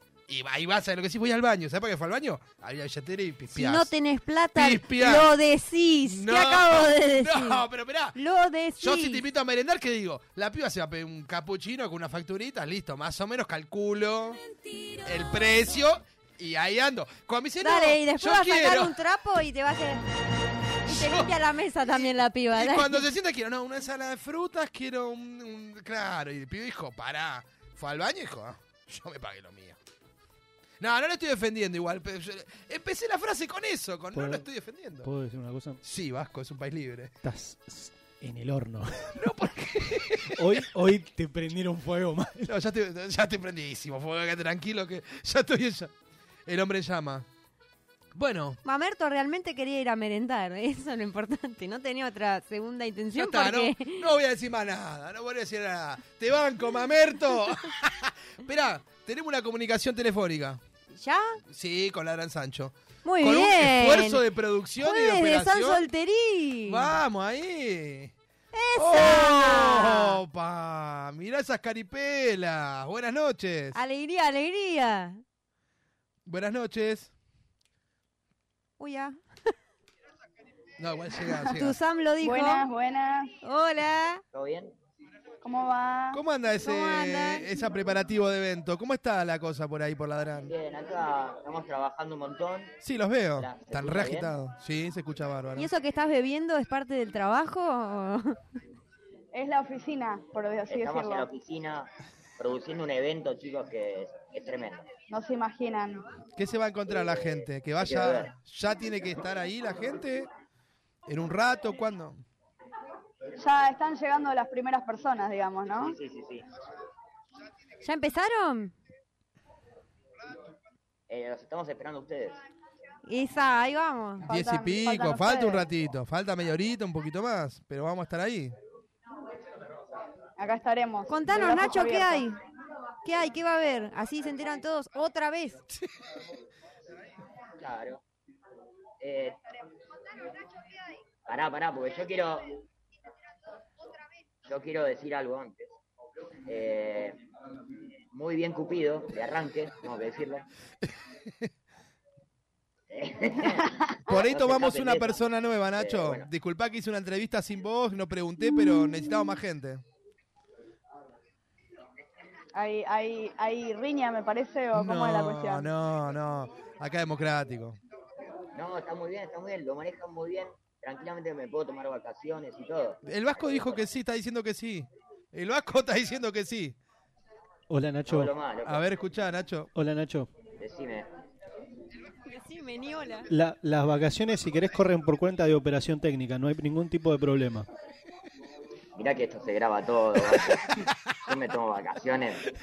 y va- ahí vas a lo que sí, voy al baño. ¿Sabes para qué fue al baño? Había billetera y Si pispiás. no tenés plata, Pispiás. lo decís. ¿Qué No, acabo de decir? No, pero mirá. Lo decís. Yo si te invito a merendar, ¿qué digo? La piba se va a pedir un capuchino con una facturita, listo, más o menos calculo el precio y ahí ando. Cuando me dice, no, Dale, y después yo vas a quiero. sacar un trapo y te vas a... Y te limpia la mesa también la piba. Y dale. cuando se sienta, quiero, no, una ensalada de frutas, quiero un, un- claro. Y el pibe dijo, pará. Fue al baño y dijo, ah, yo me pagué lo mío. No, no lo estoy defendiendo igual. pe- yo- Empecé la frase con eso, con no ¿Puedo? lo estoy defendiendo. ¿Puedo decir una cosa? Sí, Vasco, es un país libre. Estás s- en el horno. hoy, hoy te prendieron fuego mal. No, ya estoy, ya estoy prendidísimo. fue- que Tranquilo que ya estoy en lla- El hombre en llama. Bueno, Mamerto realmente quería ir a merendar, eso es lo importante. No tenía otra segunda ya intención está, ¿no? porque No voy a decir más nada, no voy a decir nada. Te banco, mamerto. Esperá, tenemos una comunicación telefónica. ¿Ya? Sí, con Ladran Sancho. Muy con un bien. esfuerzo de producción y de Jueves de San operación. Solterín. Vamos ahí. Oh. ¡Esa! ¡Opa! Mirá esas caripelas. Buenas noches. Alegría, alegría. Buenas noches. Uy, ya. No, igual llega, Tu Sam lo dijo. Buenas, buenas. Hola. ¿Todo bien? ¿Cómo va? ¿Cómo anda ese esa preparativo de evento? ¿Cómo está la cosa por ahí por Ladran? Bien, acá estamos trabajando un montón. Sí, los veo. Hola, ¿se Tan escucha re bien? agitados. Sí, se escucha bárbaro. ¿Y eso que estás bebiendo es parte del trabajo? o- Es la oficina, por así Estamos en la decirlo. oficina produciendo un evento, chicos, que es, es tremendo. No se imaginan. ¿Qué se va a encontrar la gente? ¿Que que ver. vaya? ¿Ya tiene que estar ahí la gente? ¿En un rato? ¿Cuándo? Ya están llegando las primeras personas, digamos, ¿no? Sí, sí, sí. ¿Ya empezaron? Eh, los estamos esperando a ustedes. Esa, ahí vamos. Diez y pico, falta un ratito, falta media horita, un poquito más, pero vamos a estar ahí. Acá estaremos. Contanos, De brazos Nacho, ¿qué hay? abiertos. ¿Qué hay? ¿Qué va a haber? Así se enteran todos otra vez. Claro. Eh, pará, pará, porque yo quiero. Yo quiero decir algo antes. Eh, muy bien Cupido, de arranque, tengo que decirlo. eh, Por ahí No se tomamos escapen una de esa. persona nueva, Nacho. Eh, bueno. Disculpa que hice una entrevista sin vos, no pregunté, pero necesitaba más gente. Hay, hay, hay riña, me parece, o cómo es la No, cuestión. no, no. Acá democrático. No, está muy bien, está muy bien, lo manejan muy bien. Tranquilamente me puedo tomar vacaciones y todo. El Vasco dijo que sí, está diciendo que sí. El Vasco está diciendo que sí. Hola, Nacho. Hablo mal, loco. A ver, escuchá, Nacho. Hola, Nacho. Decime. Sí, meniola. La- las vacaciones, si querés, corren por cuenta de operación técnica. No hay ningún tipo de problema. Mirá que esto se graba todo. Nacho. Yo me tomo vacaciones.